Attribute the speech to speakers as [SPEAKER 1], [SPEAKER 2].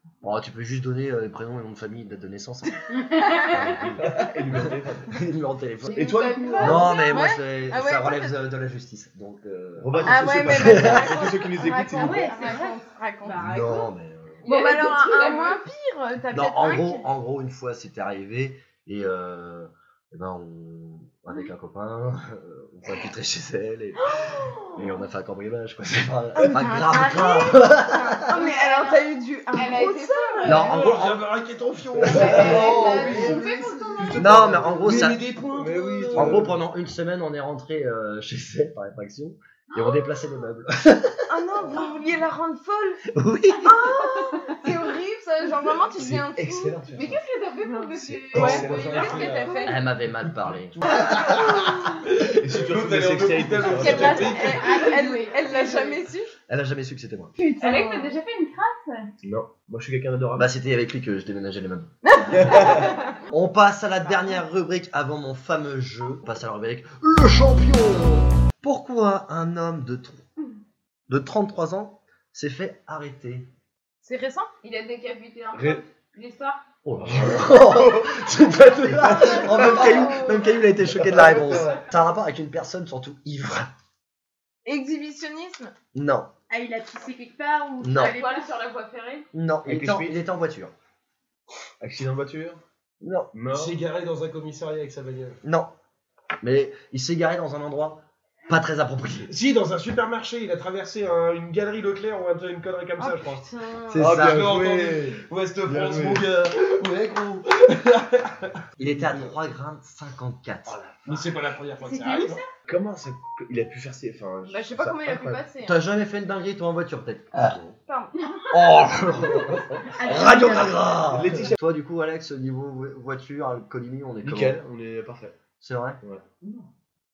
[SPEAKER 1] bon, tu peux juste donner euh, les prénoms et nom de famille, date de naissance, hein.
[SPEAKER 2] Et numéro de téléphone.
[SPEAKER 1] et numéro de téléphone.
[SPEAKER 2] Et toi, du coup,
[SPEAKER 3] Ah,
[SPEAKER 1] Non, mais
[SPEAKER 3] ouais
[SPEAKER 1] moi, c'est-
[SPEAKER 3] Ah ouais,
[SPEAKER 1] ça
[SPEAKER 3] toi,
[SPEAKER 1] relève de, de la justice. Donc, euh,
[SPEAKER 2] Robin,
[SPEAKER 3] Ah
[SPEAKER 2] tu
[SPEAKER 3] ouais,
[SPEAKER 2] sais,
[SPEAKER 3] mais
[SPEAKER 2] c'est pas-
[SPEAKER 3] vas-y,
[SPEAKER 2] pour tous ceux qui nous écoutent, c'est
[SPEAKER 3] Raconte,
[SPEAKER 2] une-
[SPEAKER 4] ouais.
[SPEAKER 3] raconte, raconte.
[SPEAKER 4] Bah,
[SPEAKER 1] non, mais. euh,
[SPEAKER 3] Bon, bah
[SPEAKER 5] Il y a
[SPEAKER 3] alors,
[SPEAKER 5] des trucs
[SPEAKER 3] un,
[SPEAKER 5] à
[SPEAKER 3] un moins pire, euh, t'as
[SPEAKER 1] Non,
[SPEAKER 3] peut-être
[SPEAKER 1] en
[SPEAKER 3] un
[SPEAKER 1] gros,
[SPEAKER 3] qui-
[SPEAKER 1] en gros, une fois, c'était arrivé et euh, et ben on, avec un copain, euh, on s'est infiltré chez elle et, et on a fait un cambriolage. quoi. C'est pas,
[SPEAKER 3] mais
[SPEAKER 1] pas
[SPEAKER 3] t'as
[SPEAKER 1] grave,
[SPEAKER 3] arrêté
[SPEAKER 1] grave.
[SPEAKER 3] Non, Ah, mais alors, t'as eu du.
[SPEAKER 5] Elle a été folle.
[SPEAKER 4] Ah,
[SPEAKER 1] Non, en gros, en-
[SPEAKER 6] Ah, J'avais un qui est en fion.
[SPEAKER 1] non, mais en gros, ça,
[SPEAKER 6] des points.
[SPEAKER 2] Mais oui,
[SPEAKER 6] toi.
[SPEAKER 1] en gros, pendant une semaine, on est rentré euh, chez elle par effraction et on déplaçait les meubles.
[SPEAKER 3] Ah non, vous vouliez la rendre folle
[SPEAKER 1] oui,
[SPEAKER 3] C'est horrible ça, genre maman, tu
[SPEAKER 2] C'est
[SPEAKER 3] deviens fou.
[SPEAKER 2] excellent.
[SPEAKER 5] Mais qu'est-ce que t'as fait pour que
[SPEAKER 2] C'est
[SPEAKER 5] tu.
[SPEAKER 2] excellent,
[SPEAKER 5] Ouais,
[SPEAKER 2] j'en ai
[SPEAKER 5] Qu'est-ce que t'as fait
[SPEAKER 1] elle m'avait mal parlé.
[SPEAKER 2] Et si tu
[SPEAKER 6] L'autre,
[SPEAKER 2] refais
[SPEAKER 6] elle est en
[SPEAKER 2] le sextape,
[SPEAKER 6] hôpital,
[SPEAKER 2] on
[SPEAKER 6] en
[SPEAKER 2] sera
[SPEAKER 3] Elle l'a-
[SPEAKER 2] jamais-
[SPEAKER 3] elle- elle- elle l'a jamais su.
[SPEAKER 1] Elle a jamais su que c'était moi.
[SPEAKER 5] Alex, t'as déjà fait une crasse
[SPEAKER 2] Non, moi je suis quelqu'un d'adorable.
[SPEAKER 1] Bah, c'était avec lui que je déménageais les meubles. on passe à la dernière rubrique avant mon fameux jeu. On passe à la rubrique Le champion Pourquoi un homme de, tr- de 33 ans s'est fait arrêter
[SPEAKER 3] C'est récent
[SPEAKER 5] Il a décapité un
[SPEAKER 2] Ré-
[SPEAKER 5] peu. L'histoire
[SPEAKER 1] Oh là là C'est pas de là Oh, même, Caillou, même Caillou, il a été choqué de la réponse. Ça a un rapport avec une personne surtout ivre.
[SPEAKER 3] Exhibitionnisme
[SPEAKER 1] Non,
[SPEAKER 4] Ah, il a pissé quelque part ou.
[SPEAKER 1] non,
[SPEAKER 5] Les poils sur la voie ferrée
[SPEAKER 1] non, il
[SPEAKER 2] Avec
[SPEAKER 1] était, en,
[SPEAKER 2] les
[SPEAKER 1] il était en voiture.
[SPEAKER 2] Accident de voiture
[SPEAKER 1] Non,
[SPEAKER 6] Il
[SPEAKER 2] Mort
[SPEAKER 6] s'est garé dans un commissariat avec sa bagnole.
[SPEAKER 1] non. Mais il s'est garé dans un endroit pas très approprié.
[SPEAKER 6] Si, dans un supermarché, il a traversé un- une galerie Leclerc ou un- une connerie comme ça, je pense.
[SPEAKER 1] C'est
[SPEAKER 2] Ah,
[SPEAKER 1] ça.
[SPEAKER 2] bien
[SPEAKER 6] Non,
[SPEAKER 2] joué
[SPEAKER 6] Ouest
[SPEAKER 2] Bien
[SPEAKER 6] France,
[SPEAKER 2] joué.
[SPEAKER 6] mon gars. Ouais, gros.
[SPEAKER 1] Il était à 3 grammes 54.
[SPEAKER 6] Mais c'est pas la première fois que
[SPEAKER 5] C'est
[SPEAKER 6] ça
[SPEAKER 5] terrible
[SPEAKER 6] arrive. hein.
[SPEAKER 5] ça
[SPEAKER 2] Comment ça... il a pu faire ses... Enfin,
[SPEAKER 3] Bah, je sais pas
[SPEAKER 2] ça-
[SPEAKER 3] comment il a pu
[SPEAKER 2] incroyable.
[SPEAKER 3] passer. hein.
[SPEAKER 1] T'as jamais fait une dinguerie toi en voiture peut-être
[SPEAKER 3] Pardon.
[SPEAKER 1] Oh
[SPEAKER 4] Ah,
[SPEAKER 1] Radio Gaga
[SPEAKER 2] Laetitia-
[SPEAKER 1] Toi du coup Alex au niveau vo- voiture, alcoolémie, on est comment
[SPEAKER 2] Nickel, on est parfait.
[SPEAKER 1] C'est vrai